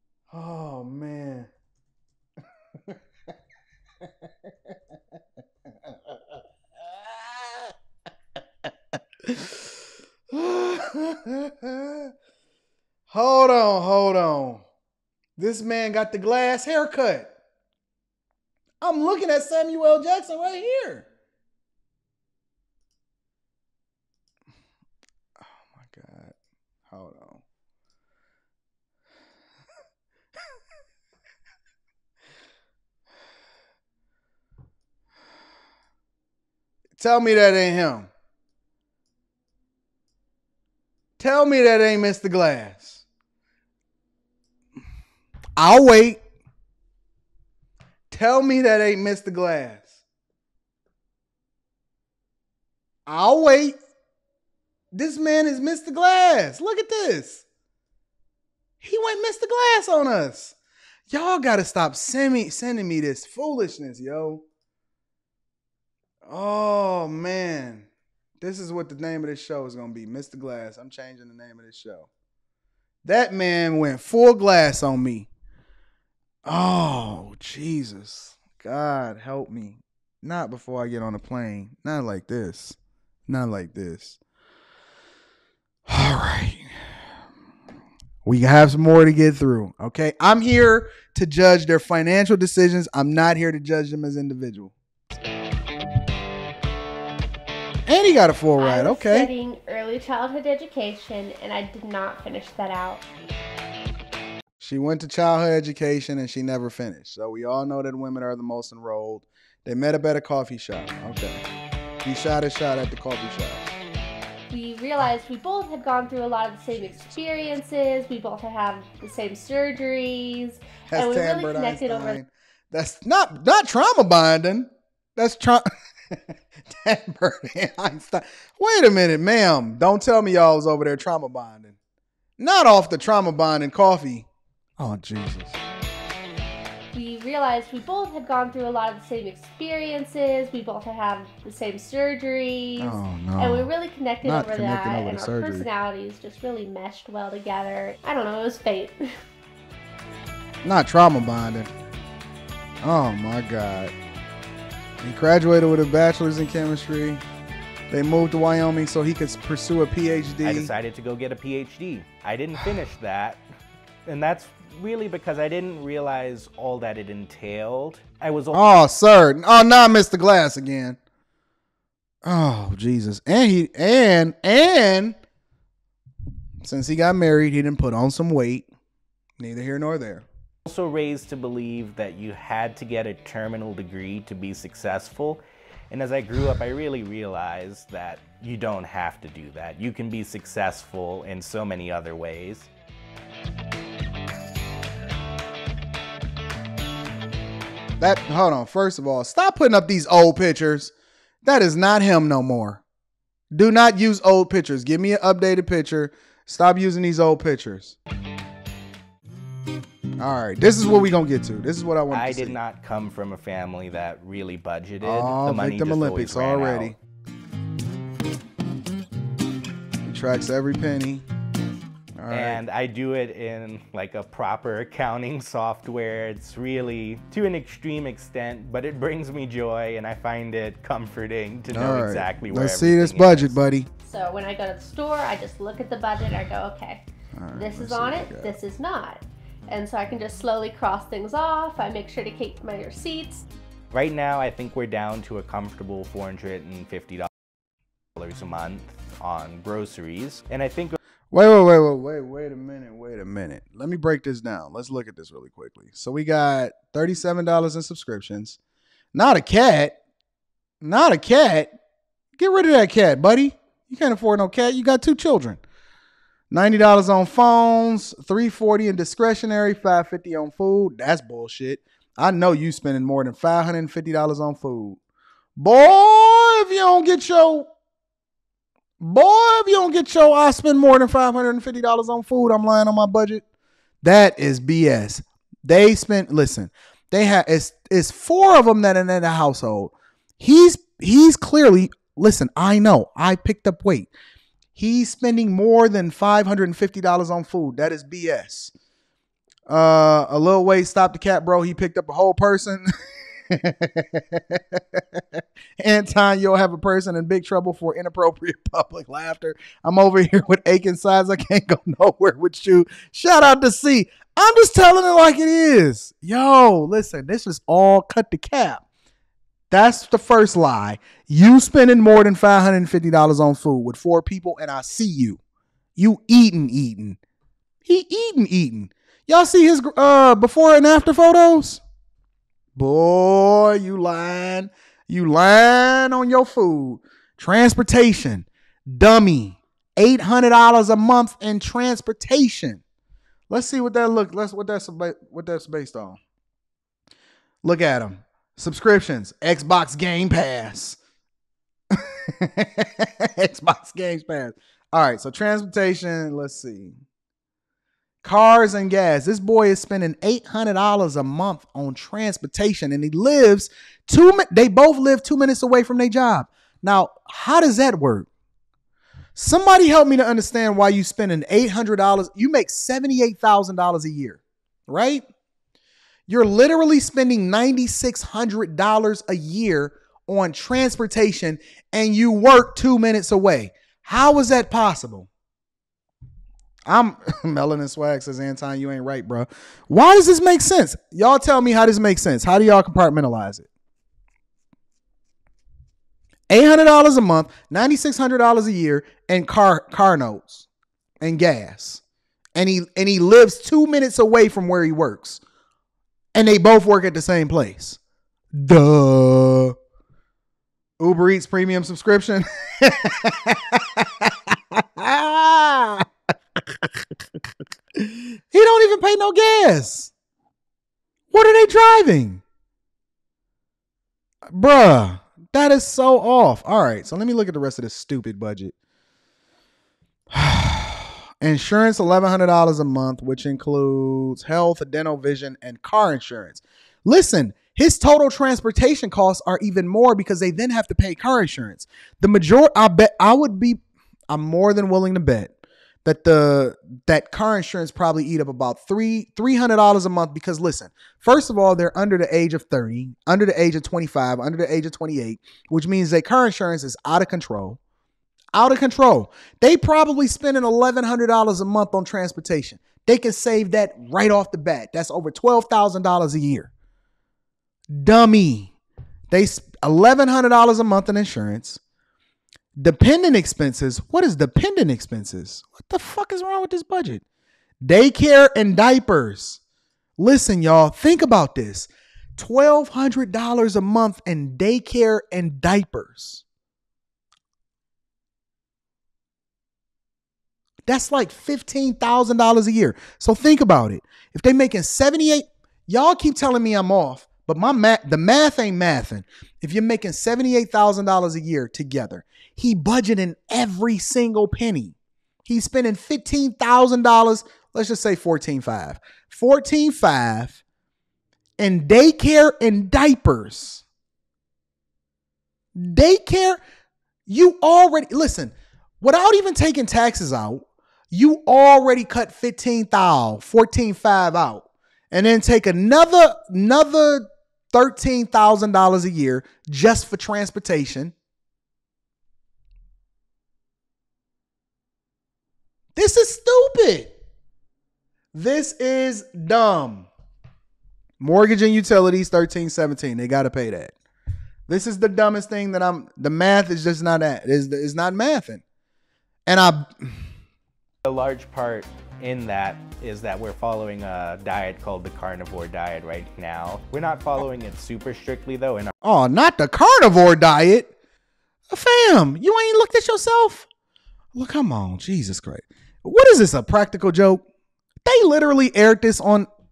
Oh man. hold on, hold on. This man got the glass haircut. I'm looking at Samuel Jackson right here. Oh my God. Hold on. Tell me that ain't him. Tell me that ain't Mr. Glass. I'll wait. Tell me that ain't Mr. Glass. I'll wait. This man is Mr. Glass. Look at this. He went Mr. Glass on us. Y'all gotta stop sending me, sending me this foolishness, yo. Oh man. This is what the name of this show is gonna be. Mr. Glass. I'm changing the name of this show. That man went full glass on me. Oh, Jesus. God help me. Not before I get on a plane. Not like this. Not like this. All right. We have some more to get through. Okay. I'm here to judge their financial decisions. I'm not here to judge them as individual. And he got a full ride. Okay. studying early childhood education, and I did not finish that out. She went to childhood education and she never finished. So we all know that women are the most enrolled. They met up at a coffee shop. Okay. He shot a shot at the coffee shop. We realized we both had gone through a lot of the same experiences. We both had had the same surgeries, That's and we really connected over. Einstein. That's not not trauma bonding. That's trauma. Tambert Einstein. Wait a minute, ma'am. Don't tell me y'all was over there trauma bonding. Not off the trauma bonding coffee. Oh Jesus. We realized we both had gone through a lot of the same experiences. We both had had the same surgeries. Oh no. And we really connected Not over connecting that, over and our surgery. personalities just really meshed well together. I don't know, it was fate. Not trauma bonding. Oh my God. He graduated with a bachelor's in chemistry. They moved to Wyoming so he could pursue a PhD. I decided to go get a PhD. I didn't finish that. And that's really because I didn't realize all that it entailed. I was Oh, sir. Oh, not Mr. Glass again. Oh, Jesus. And he and and since he got married, he didn't put on some weight. Neither here nor there. Also raised to believe that you had to get a terminal degree to be successful. And as I grew up, I really realized that you don't have to do that. You can be successful in so many other ways. That hold on. First of all, stop putting up these old pictures. That is not him no more. Do not use old pictures. Give me an updated picture. Stop using these old pictures. All right, this is what we're gonna get to. This is what I want. To say. I did see. not come from a family that really budgeted. Oh, the money Victim just Olympics always ran already. He tracks every penny. All right. And I do it in like a proper accounting software. It's really to an extreme extent, but it brings me joy and I find it comforting to know All right. exactly where Let's see this budget, is. buddy. So when I go to the store, I just look at the budget. I go, okay, All right, this is on it, this is not. And so I can just slowly cross things off. I make sure to keep my receipts. Right now, I think we're down to a comfortable $450 a month on groceries. And I think Wait, wait, wait, wait, wait, wait a minute, wait a minute. Let me break this down. Let's look at this really quickly. So we got $37 in subscriptions. Not a cat. Not a cat. Get rid of that cat, buddy. You can't afford no cat. You got two children. $90 on phones, 340 in discretionary, 550 on food. That's bullshit. I know you spending more than $550 on food. Boy, if you don't get your Boy, if you don't get your I spend more than $550 on food, I'm lying on my budget. That is BS. They spent listen, they have it's it's four of them that are in the household. He's he's clearly listen, I know. I picked up weight. He's spending more than $550 on food. That is BS. Uh, a little way stop the cat, bro. He picked up a whole person. Anton, you'll have a person in big trouble for inappropriate public laughter. I'm over here with aching sides. I can't go nowhere with you. Shout out to C. I'm just telling it like it is. Yo, listen, this is all cut the cap. That's the first lie. You spending more than $550 on food with four people, and I see you. You eating, eating. He eating, eating. Y'all see his uh before and after photos? Boy, you lying. You lying on your food. Transportation, dummy. $800 a month in transportation. Let's see what that look. Let's what that's what that's based on. Look at them. Subscriptions, Xbox Game Pass. Xbox Game Pass. All right, so transportation, let's see. Cars and gas. This boy is spending $800 a month on transportation and he lives two they both live 2 minutes away from their job. Now, how does that work? Somebody help me to understand why you spending $800. You make $78,000 a year, right? You're literally spending $9,600 a year on transportation and you work two minutes away. How is that possible? I'm Melanin Swag says, Anton, you ain't right, bro. Why does this make sense? Y'all tell me how this makes sense. How do y'all compartmentalize it? $800 a month, $9,600 a year, and car car notes and gas. And he and he lives two minutes away from where he works and they both work at the same place. Duh. Uber Eats premium subscription. he don't even pay no gas. What are they driving? Bruh, that is so off. All right, so let me look at the rest of this stupid budget. Insurance, $1,100 a month, which includes health, dental, vision, and car insurance. Listen, his total transportation costs are even more because they then have to pay car insurance. The majority, I bet, I would be, I'm more than willing to bet that the that car insurance probably eat up about three three hundred dollars a month because listen, first of all, they're under the age of thirty, under the age of twenty five, under the age of twenty eight, which means that car insurance is out of control out of control. They probably spending $1,100 a month on transportation. They can save that right off the bat. That's over $12,000 a year. Dummy. They $1,100 a month in insurance. Dependent expenses. What is dependent expenses? What the fuck is wrong with this budget? Daycare and diapers. Listen, y'all, think about this $1,200 a month in daycare and diapers. That's like $15,000 a year. So think about it. If they making 78, y'all keep telling me I'm off, but my math, the math ain't mathing. If you're making $78,000 a year together, he budgeting every single penny. He's spending $15,000, let's just say 14.5. 14.5 in daycare and diapers. Daycare, you already listen, without even taking taxes out, you already cut 15 thou, 14 five out, and then take another another thirteen thousand dollars a year just for transportation. This is stupid. This is dumb. Mortgage and utilities 13 17. They got to pay that. This is the dumbest thing that I'm the math is just not at. Is is not mathing. And I a large part in that is that we're following a diet called the carnivore diet right now. We're not following it super strictly though. In oh, not the carnivore diet. Uh, fam, you ain't looked at yourself? Look, come on, Jesus Christ. What is this? A practical joke? They literally aired this on.